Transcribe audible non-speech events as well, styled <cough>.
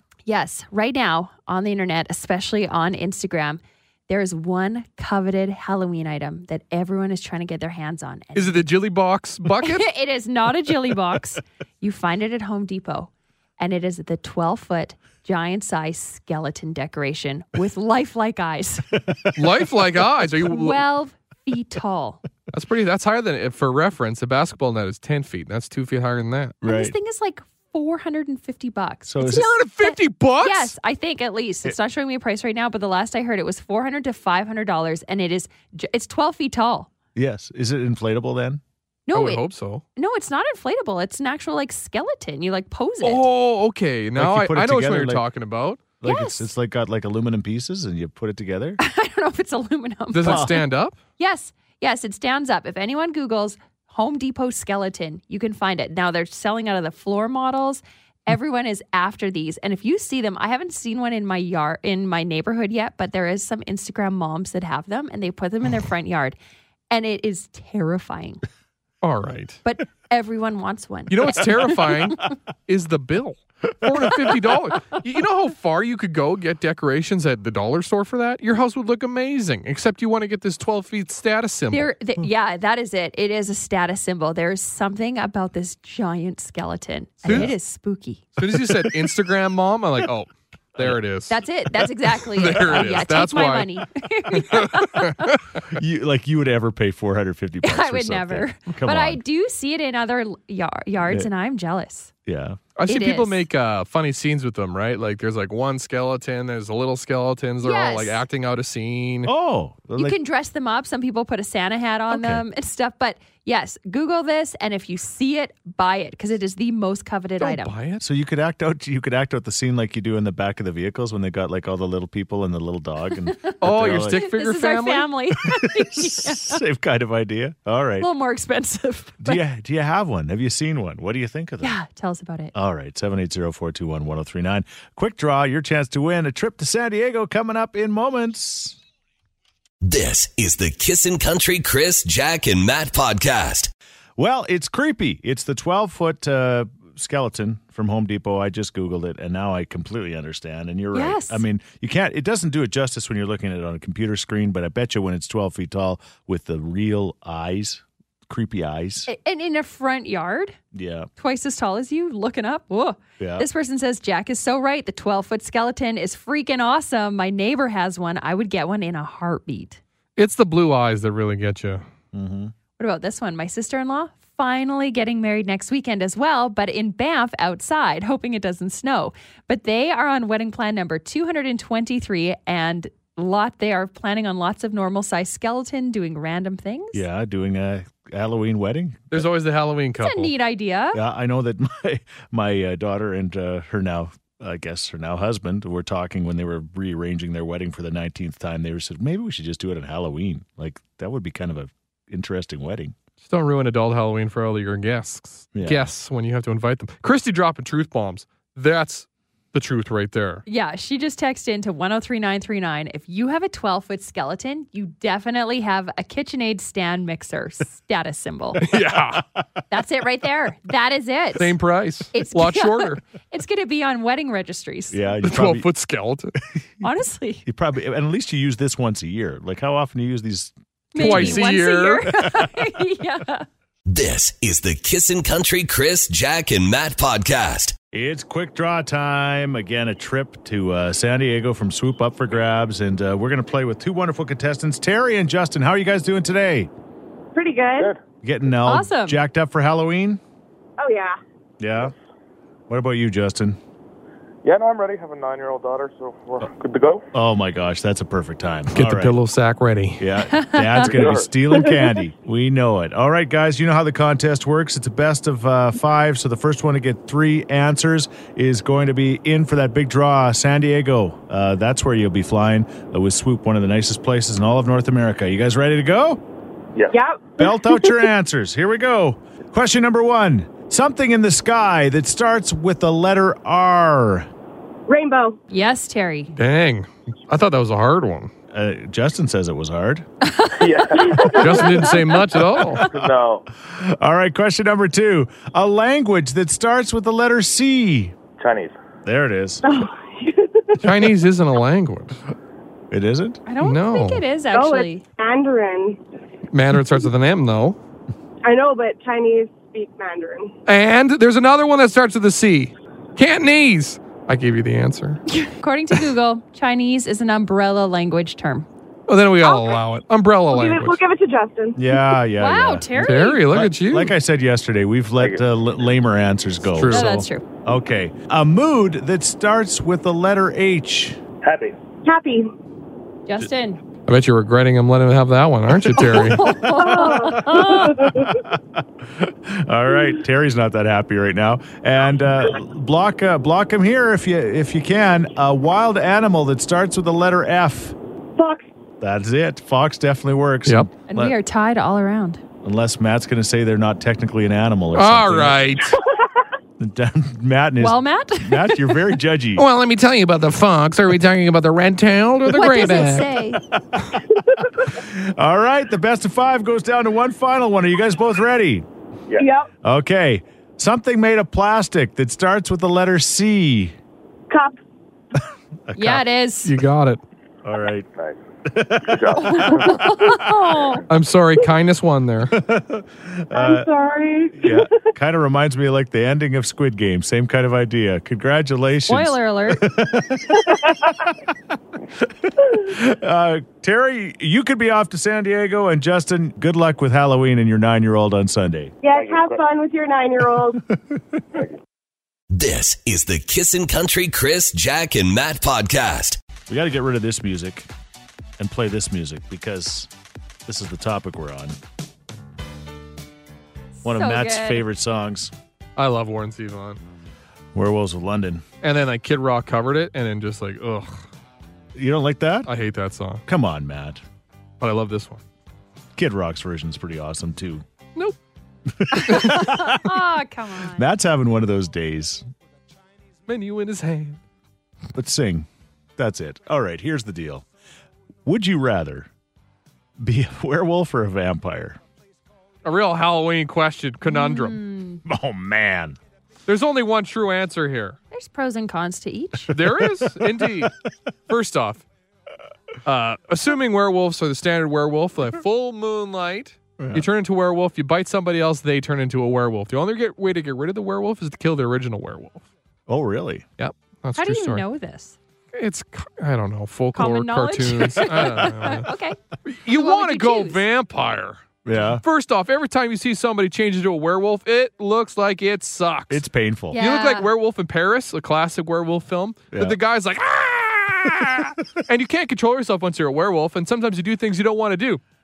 Yes, right now on the internet, especially on Instagram, there is one coveted Halloween item that everyone is trying to get their hands on. And Is it the Jilly Box bucket? <laughs> it is not a jilly box. You find it at Home Depot, and it is the 12 foot giant size skeleton decoration with lifelike eyes, Lifelike eyes. Are you? 12 feet tall. That's pretty. That's higher than for reference. A basketball net is ten feet. That's two feet higher than that. And this thing is like 450 bucks. So It's is it- Four hundred and fifty bucks. Yes, I think at least it's not showing me a price right now, but the last I heard it was four hundred to five hundred dollars, and it is j- it's twelve feet tall. Yes. Is it inflatable then? I No, would it- hope so. no, it's not inflatable. It's an actual like skeleton. You like pose it. Oh, okay. Now you put I, it I know which one together, you're like- talking about. Like Yes. it's it's like got like aluminum pieces, and you put it together. <laughs> <laughs> I don't know if it's aluminum. Does it but- stand up? Yes, yes, it stands up. If anyone Google's Home Depot skeleton, you can find it. Now they're selling out of the floor models. Hmm. Everyone is after these, and if you see them, I haven't seen one in my yard in my neighborhood yet, but there is some Instagram moms that have them, and they put them in their Oh. front yard, and it is terrifying. All right. <laughs> But everyone wants one. You know <laughs> what's terrifying is the bill. Four hundred fifty dollars. You you know how far you could go get decorations at the dollar store for that? Your house would look amazing, except you want to get this twelve feet status symbol. There, th- yeah, that is it. It is a status symbol. There is something about this giant skeleton, and Yeah. it is spooky. As soon as you said Instagram mom, I'm like, oh, there it is. That's it. That's exactly it. There it is. Yeah, take That's my why. money. <laughs> you like you would ever pay 450 bucks? <laughs> I for would something. never. <laughs> Come on. but I do see it in other l- yar- yards, Yeah. and I'm jealous. yeah. I've seen It people is. make uh, funny scenes with them, right? Like there's like one skeleton, there's the little skeletons, they're all like Yes. acting out a scene. Oh, You like- can dress them up. Some people put a Santa hat on Okay. them and stuff. But yes, Google this, and if you see it, buy it because it is the most coveted Don't item. buy it. so you could act out. You could act out the scene like you do in the back of the vehicles when they got like all the little people and the little dog. <laughs> And but Oh, they're your all, stick This figure is family? our family. <laughs> like, <laughs> same kind of idea. All a right. little more expensive. do you do you have one? Have you seen one? What do you think of them? Yeah, tell us about it. All right, 780-421-1039. Quick draw, your chance to win a trip to San Diego coming up in moments. This is the Kissin' Country Chris, Jack, and Matt podcast. Well, it's creepy. It's the 12-foot uh, skeleton from Home Depot. I just Googled it, and now I completely understand, and you're Yes. right. I mean, you can't – it doesn't do it justice when you're looking at it on a computer screen, but I bet you when it's 12 feet tall with the real eyes, creepy eyes, A- And in a front yard, yeah. twice as tall as you, looking up. Whoa. Yeah. This person says Jack is so right. The 12 foot skeleton is freaking awesome. My neighbor has one. I would get one in a heartbeat. It's the blue eyes that really get you. What about this one? My sister in law finally getting married next weekend as well, but in Banff outside, hoping it doesn't snow. But they are on wedding plan number 223 and lot they are planning on lots of normal size skeleton doing random things. Yeah, doing a Halloween wedding. There's always the Halloween It's a couple. neat idea. Yeah, I know that <laughs> my my uh, daughter and uh, her now I guess her now husband were talking when they were rearranging their wedding for the nineteenth time. They were said maybe we should just do it on Halloween. Like that would be kind of a interesting wedding. Just don't ruin adult Halloween for all your guests. Yeah. Guests when you have to invite them. Christy dropping truth bombs. That's the truth right there. Yeah, she just texted into 103939. If you have a 12 foot skeleton, you definitely have a KitchenAid stand mixer <laughs> status symbol. yeah. That's it right there. That is it. Same price. It's <laughs> a lot shorter. It's going to be on wedding <laughs> registries. Yeah, you The 12 probably, foot skeleton. Honestly. you probably and at least you use this once a year. Like how often do you use these? Maybe <laughs> Twice a once year. a <laughs> year. <laughs> yeah. This is the Kissin' Country Chris, Jack, and Matt podcast. It's quick draw time. Again, a trip to uh, San Diego from Swoop up for grabs, and uh, we're going to play with two wonderful contestants, Terry and Justin. How are you guys doing today? Pretty good. Getting all Awesome. jacked up for Halloween? Oh yeah. Yeah. What about you, Justin? Yeah, no, I'm ready. I have a nine-year-old daughter, so we're good to go. Oh my gosh, that's a perfect time. Get All the right. pillow sack ready. <laughs> Yeah, Dad's going to be <laughs> stealing candy. We know it. All right, guys, you know how the contest works. It's a best of uh, five. So the first one to get three answers is going to be in for that big draw, San Diego. Uh, that's where you'll be flying uh, with Swoop, one of the nicest places in all of North America. You guys ready to go? Yep. Belt out <laughs> your answers. Here we go. Question number one Something in the sky that starts with the letter R. Rainbow. Yes, Terry. Dang. I thought that was a hard one. Uh, Justin says it was hard. <laughs> yeah. Justin didn't say much at all. <laughs> <laughs> no. All right, question number two. A language that starts with the letter C. Chinese. There it <laughs> is. Chinese isn't a language. It isn't? I don't No. think it is Oh, actually. it's Mandarin. Mandarin starts with an M, though. I know, but Chinese speak Mandarin. And there's another one that starts with a C. Cantonese. I gave you the answer. According to Google, Chinese is an umbrella language term. Well, then we all allow it. Umbrella We'll give, it, we'll language. give it to Justin. Yeah, yeah. wow, yeah. Terry. Terry, look at you. Like I said yesterday, we've let uh, l- lamer answers go. true. No, So- Oh, that's true. Okay. A mood that starts with the letter H. Happy. Happy. Justin. I bet you're regretting I'm letting him have that one, <laughs> aren't you, Terry? All right, Terry's not that happy right now. And uh, block uh, block him here if you if you can. A wild animal that starts with the letter F. Fox. That's it. Fox definitely works. Yep. And Let- we are tied all around. Unless Matt's going to say they're not technically an animal or all something. right. <laughs> Matt is Well, Matt, <laughs> Matt, you're very <laughs> judgy. Well, let me tell you about the fox. Are we talking about the red-tailed or the what does it gray-backed? say? <laughs> All right, the best of five goes down to one final one. Are you guys both ready? Yep. Okay. Something made of plastic that starts with the letter C. Cup. yeah, it is. You got it. All right. Nice. Good job. Oh, I'm sorry. Kindness won there. <laughs> I'm sorry. <laughs> Yeah. kind of reminds me of like the ending of Squid Game. Same kind of idea. Congratulations. spoiler alert. Uh, Terry, you could be off to San Diego. And Justin, good luck with Halloween and your nine year old on Sunday. Yes, have fun with your nine-year-old. This is the Kissin' Country Chris, Jack, and Matt podcast. We got to get rid of this music and play this music because this is the topic we're on. One of So Matt's good. favorite songs, I love Warren Zevon. Werewolves of London. And then like Kid Rock covered it, and then just like, ugh, You don't like that? I hate that song. Come on, Matt. But I love this one. Kid Rock's version's pretty awesome too. Nope. Oh, come on. Matt's having one of those days. Menu in his hand. Let's sing. That's it. All right, here's the deal. Would you rather be a <laughs> werewolf or a vampire? A real Halloween question conundrum. Oh man. There's only one true answer here. There's pros and cons to each. There is, indeed. First off, uh, assuming werewolves are the standard werewolf, like full moonlight, you turn into a werewolf, you bite somebody else, they turn into a werewolf. The only get, way to get rid of the werewolf is to kill the original werewolf. Oh really? Yep. That's How a true do you story. know this? It's, c- I don't know, folklore, Common knowledge? cartoons. I <laughs> don't know. Okay. You Well, we want to could go choose. vampire. Yeah. First off, every time you see somebody change into a werewolf, it looks like it sucks. It's painful. Yeah. you look like Werewolf in Paris, a classic werewolf film. Yeah. But the guy's like, ah! and you can't control yourself once you're a werewolf, and sometimes you do things you don't want to do.